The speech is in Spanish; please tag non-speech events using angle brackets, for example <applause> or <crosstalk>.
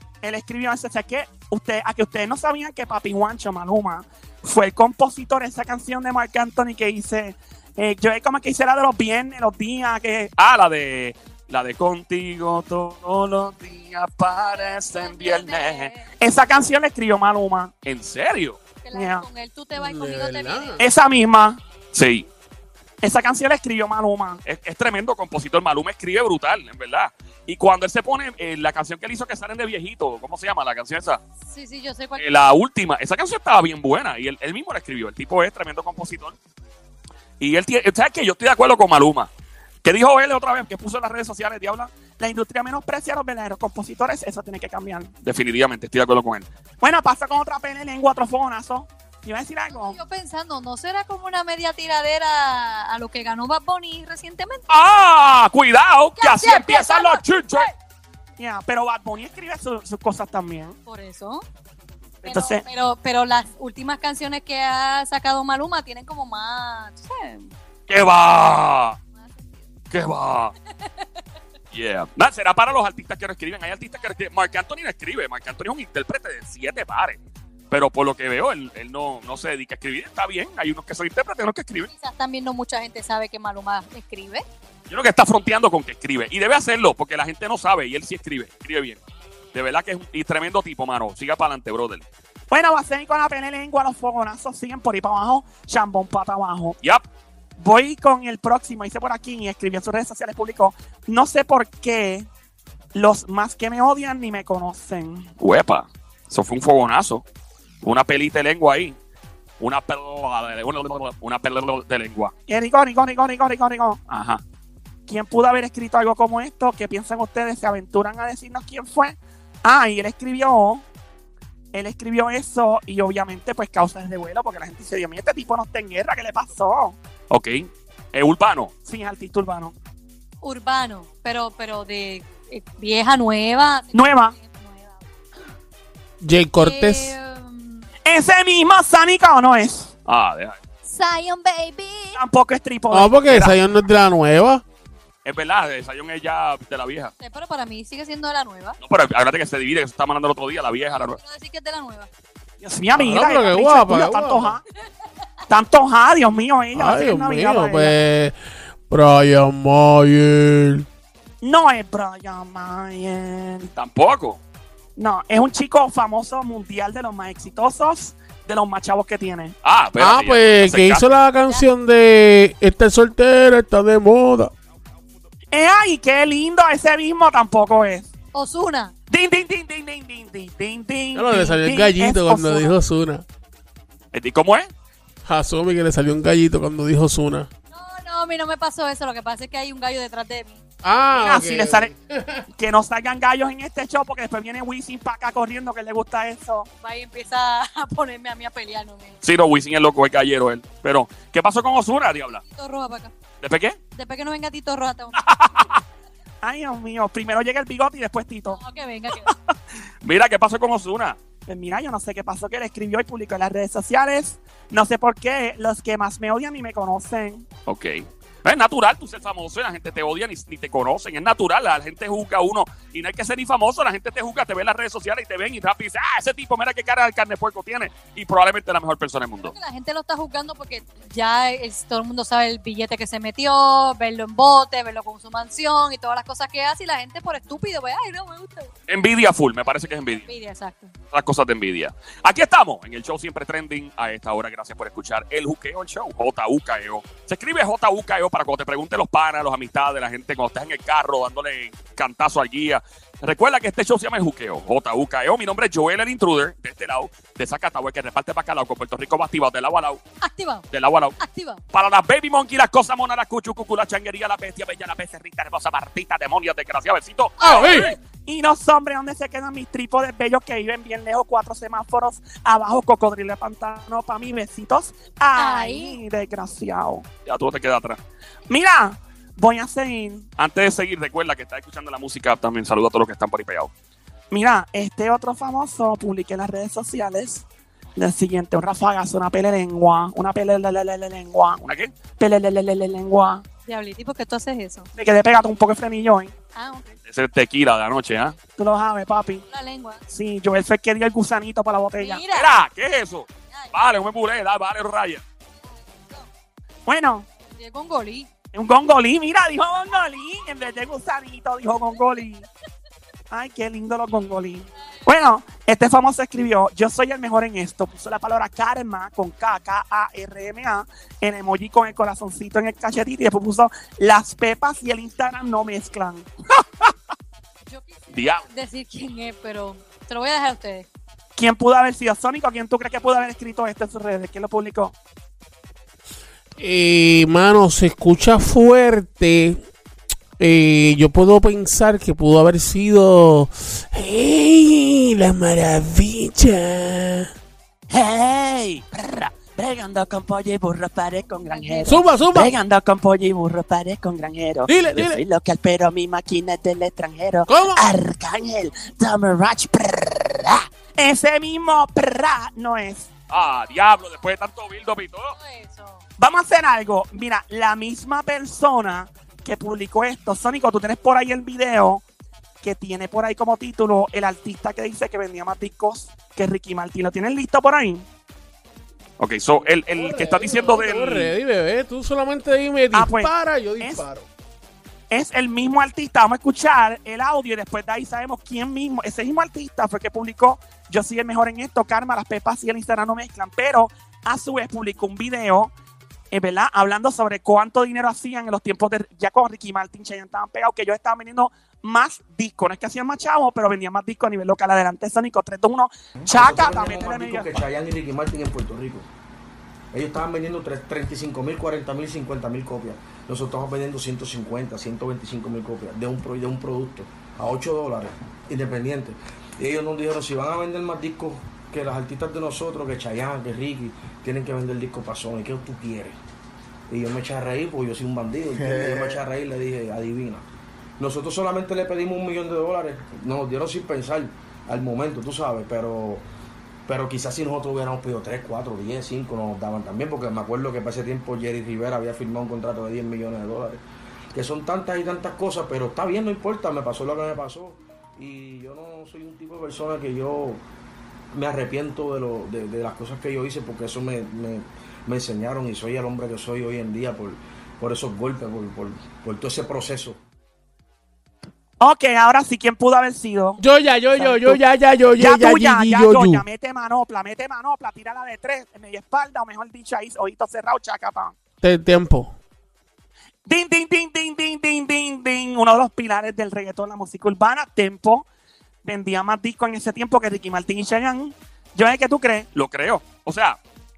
Él escribió ese, o sea, que usted, a que ustedes no sabían que papi Juancho, Maluma, fue el compositor de esa canción de Marc Anthony que hice. eh, yo es como que hice la de los viernes, los días, que Ah, la de. La de contigo todos los días parecen viernes. esa canción la escribió Maluma. ¿En serio? Que la- Yeah. Con él tú te vas y De conmigo te verdad. vienes. Esa misma, Sí. esa canción la escribió Maluma. es, es tremendo compositor. Maluma escribe brutal, en verdad. Y cuando él se pone eh, la canción que él hizo que salen de viejito, ¿cómo se llama la canción esa? Sí, sí, yo sé cuál. Eh, la última. Esa canción estaba bien buena y él, él mismo la escribió. El tipo es tremendo compositor. Y él tiene, ¿sabes qué? Yo estoy de acuerdo con Maluma. ¿Qué dijo él otra vez? Que puso en las redes sociales, Diabla. La industria menosprecia a los verdaderos compositores, eso tiene que cambiar. Definitivamente, estoy de acuerdo con él. Bueno, pasa con otra pena en lengua, otro fogonazo. Iba a decir algo. Yo pensando, ¿no será como una media tiradera a lo que ganó Bad Bunny recientemente? ¡Ah! ¡Cuidado! ¡Que así empiezan los chinches! Yeah, pero Bad Bunny escribe su- sus cosas también. Por eso. Pero, Entonces- pero, pero las últimas canciones que ha sacado Maluma tienen como más, tú sabes, ¡Que va! más sentido. ¡Que va! Yeah. Nah, será para los artistas que no escriben. Hay artistas que no escriben. Marc Anthony no escribe. Marc Anthony es un intérprete de siete pares. Pero por lo que veo, él, él no, no se dedica a escribir. Está bien. Hay unos que son intérpretes y otros que escriben. Quizás también no mucha gente sabe que Maluma escribe. Yo creo que está fronteando con que escribe. Y debe hacerlo, porque la gente no sabe. Y él sí escribe. Escribe bien. De verdad que es un y tremendo tipo, mano. Siga para adelante, brother. Bueno, va a ser con la pene lengua, los fogonazos siguen por ahí para abajo, chambón para abajo. Yap. Voy con el próximo, hice por aquí y escribí en sus redes sociales, publicó, no sé por qué los más que me odian ni me conocen. Huepa. Eso fue un fogonazo. Una pelita de lengua ahí. Una pelota de, una, una pelota de lengua. Y Eh, rico, rico, rico, rico, rico, rico. Ajá. ¿Quién pudo haber escrito algo como esto? ¿Qué piensan ustedes? ¿Se aventuran a decirnos quién fue? Ah, y él escribió, él escribió eso y obviamente pues causa de vuelo porque la gente dice, Dios mío, este tipo no está en guerra, ¿qué le pasó? Ok. Eh, urbano. Sí, es artista urbano. Urbano, pero, pero de eh, vieja, nueva. Nueva. Nueva. Jay Cortés. Eh, um, Ese mismo Sánica o no es. Ah, deja. Zion Baby. Tampoco es trípode. No, porque Zion no es de la nueva. Es verdad, el Zion es ya de la vieja. Eh, Pero para mí sigue siendo de la nueva. No, pero acuérdate que se divide, que se está mandando el otro día, la vieja, la nueva. Quiero decir que es de la nueva. Dios mío, mira, pues, Claro, el qué capricho guapa, es tuyo, qué tanto guapa. ja. Tanto ja, Dios mío, ella. va a Ay, ser Dios una amiga mío, para ella. pues. Brian Mayer. No es Brian Mayer. Tampoco. No, es un chico famoso mundial de los más exitosos, de los más chavos que tiene. Ah, pero. Ah, pues, que hizo la canción de Está el soltero, está de moda. Eh, ay, qué lindo, ese mismo tampoco es. Osuna. Din, din, din, din, din, din, din, din, din. Ya lo le salió el din, gallito es cuando Ozuna. dijo Zuna. ¿Y Eh, cómo es? Hasumi que le salió un gallito cuando dijo Zuna. No, no, a mí no me pasó eso. Lo que pasa es que hay un gallo detrás de mí. Ah, Ah, si le sale. <laughs> Que no salgan gallos en este show porque después viene Wisin para acá corriendo que le gusta eso. Va y empieza a <laughs> ponerme a mí a pelear. No, me Sí, no, Wisin es loco, es gallero él. Pero, ¿qué pasó con Osuna, diabla? Tito Roja para acá. ¿Después qué? Después que no venga Tito Roja, tengo Ay, Dios mío, primero llega el bigote y después Tito. No, que venga. Que venga. Mira, ¿qué pasó con Osuna? Pues mira, yo no sé qué pasó, que él escribió y publicó en las redes sociales. No sé por qué, los que más me odian y me conocen. Ok. Es natural tú ser famoso y la gente te odia ni, ni te conocen. Es natural, la gente juzga a uno. Y no hay que ser ni famoso, la gente te juzga, te ve en las redes sociales y te ven y rápido dice, ah, ese tipo, mira qué cara de carne de puerco tiene. Y probablemente es la mejor persona del mundo. Creo que la gente lo está juzgando porque ya es- todo el mundo sabe el billete que se metió, verlo en bote, verlo con su mansión y todas las cosas que hace. Y la gente por estúpido, pues, ay, no me gusta. Envidia full, me parece que es envidia. Envidia, exacto. las cosas de envidia. Aquí estamos, en el show siempre trending a esta hora. Gracias por escuchar el Juqueo, el show, J.U.K.E.O. E Se escribe J.U.K.E.O. E para cuando te pregunten los panas, los amistades, la gente, cuando estás en el carro dándole cantazo al guía. Recuerda que este show se llama El Juqueo, J.U.K.E.O. E Mi nombre es Joel, el intruder, de este lado, de Zacatahue, que reparte bacalao con Puerto Rico, activado del lado a lado, Activado, del lado a lado. activado. Para las baby monkey, las cosas monas, la cuchu, cucu, la changuería, la bestia, bella, la becerrita, hermosa, martita, demonios, desgraciado, besito. ¡Ah, ve! Y los hombres, ¿dónde se quedan mis trípodes bellos que viven bien lejos? Cuatro semáforos abajo, cocodrilo de pantano para mis besitos. Ay, desgraciado. Ya tú te quedas atrás. Mira, voy a seguir. Antes de seguir, recuerda que estás escuchando la música también. Saluda a todos los que están por ahí pegados. Mira, este otro famoso publiqué en las redes sociales. El siguiente, un rafagazo, una pele lengua, una pele le- le- le- le- lengua, una ¿Una qué? pele le- le- le- le- lengua. Diablito, ¿y por qué tú haces eso? Me quedé pegado un poco de frenillo, ¿eh? Ah, ok. Ese tequila de la noche, ¿ah? Tú lo sabes, papi. La lengua. Sí, Joel fue el que dio el gusanito para la botella. Mira. Mira, ¿qué es eso? Ay, Vale, no me puré, da, vale, raya. Bueno, Llegó un golí. un gongolí, mira, dijo gongolí. En vez de gusanito, dijo gongolí. Ay, qué lindo los gongolí. Bueno, este famoso escribió, yo soy el mejor en esto. Puso la palabra karma con K, K-A-R-M-A, en emoji con el corazoncito en el cachetito y después puso, las pepas y el Instagram no mezclan. Yo quisiera Diablo. decir quién es, pero se lo voy a dejar a ustedes. ¿Quién pudo haber sido Sónico? ¿Quién tú crees que pudo haber escrito esto en sus redes? ¿Quién lo publicó? Eh, mano, se escucha fuerte. Eh, yo puedo pensar que pudo haber sido. ¡Ey! ¡La maravilla! ¡Hey! Prr, Bregando con pollo y burro, paré con granjero. Suba, suba. Bregando con pollo y burro, paré con granjero. Dile, Yo dile. soy local, pero mi máquina es del extranjero. ¿Cómo? Arcángel, Tamarach, prrra. Ese mismo prrra no es. Ah, diablo, después de tanto build-up y todo. Todo eso. Vamos a hacer algo. Mira, la misma persona que publicó esto, Sónico, tú tienes por ahí el video que tiene por ahí como título el artista que dice que vendía más discos que Ricky Martin. ¿Lo tienes listo por ahí? Ok, so, el, el que está diciendo de del... bebé. Tú solamente dime, Ah, pues, dispara, yo es- disparo. Es el mismo artista. Vamos a escuchar el audio y después de ahí sabemos quién mismo. Ese mismo artista fue el que publicó Yo soy el mejor en esto, Karma, las pepas y el Instagram no mezclan. Pero a su vez publicó un video, eh, ¿verdad? Hablando sobre cuánto dinero hacían en los tiempos de ya con Ricky Martin, Chayanne estaban pegados, que ellos estaban vendiendo más discos. No es que hacían más chavos, pero vendían más discos a nivel local. Adelante, Sónico 321. Chaca, Nosotros también tiene vendíamos más medio. discos que Chayanne y Ricky Martin en Puerto Rico. Ellos estaban vendiendo 35 mil, 40 mil, 50 mil copias. Nosotros estamos vendiendo 150, 125 mil copias de un, pro- de un producto a 8 dólares, independiente. Y ellos nos dijeron, si van a vender más discos que las artistas de nosotros, que Chayanne, que Ricky, tienen que vender discos para Sony, ¿qué tú quieres? Y yo me eché a reír porque yo soy un bandido. ¿entiendes? yo me eché a reír y le dije, adivina. Nosotros solamente le pedimos un millón de dólares. Nos los dieron sin pensar al momento, tú sabes, pero pero quizás si nosotros hubiéramos pedido 3, 4, 10, 5 nos daban también, porque me acuerdo que para ese tiempo Jerry Rivera había firmado un contrato de 10 millones de dólares. Que son tantas y tantas cosas, pero está bien, no importa, me pasó lo que me pasó. Y yo no soy un tipo de persona que yo me arrepiento de, lo, de, de las cosas que yo hice, porque eso me, me- me enseñaron y soy el hombre que soy hoy en día por, por esos golpes, por- por- por todo ese proceso. Ok, ahora sí, ¿quién pudo haber sido? Yo ya, yo, yo, yo, ya, ya, yo, Ya ya, ya, tú, ya, Gigi, ya, yo, yo, yo. ya, mete manopla, mete manopla, tírala de tres, en media espalda, o mejor dicho, ahí, oído cerrado, chacatán. Te- Tiempo. Din, din, din, din, din, din, din, din. Uno de los pilares del reggaetón, la música urbana, Tempo. Vendía más discos en ese tiempo que Ricky Martin y Chayanne. Yo sé que tú crees. Lo creo. O sea,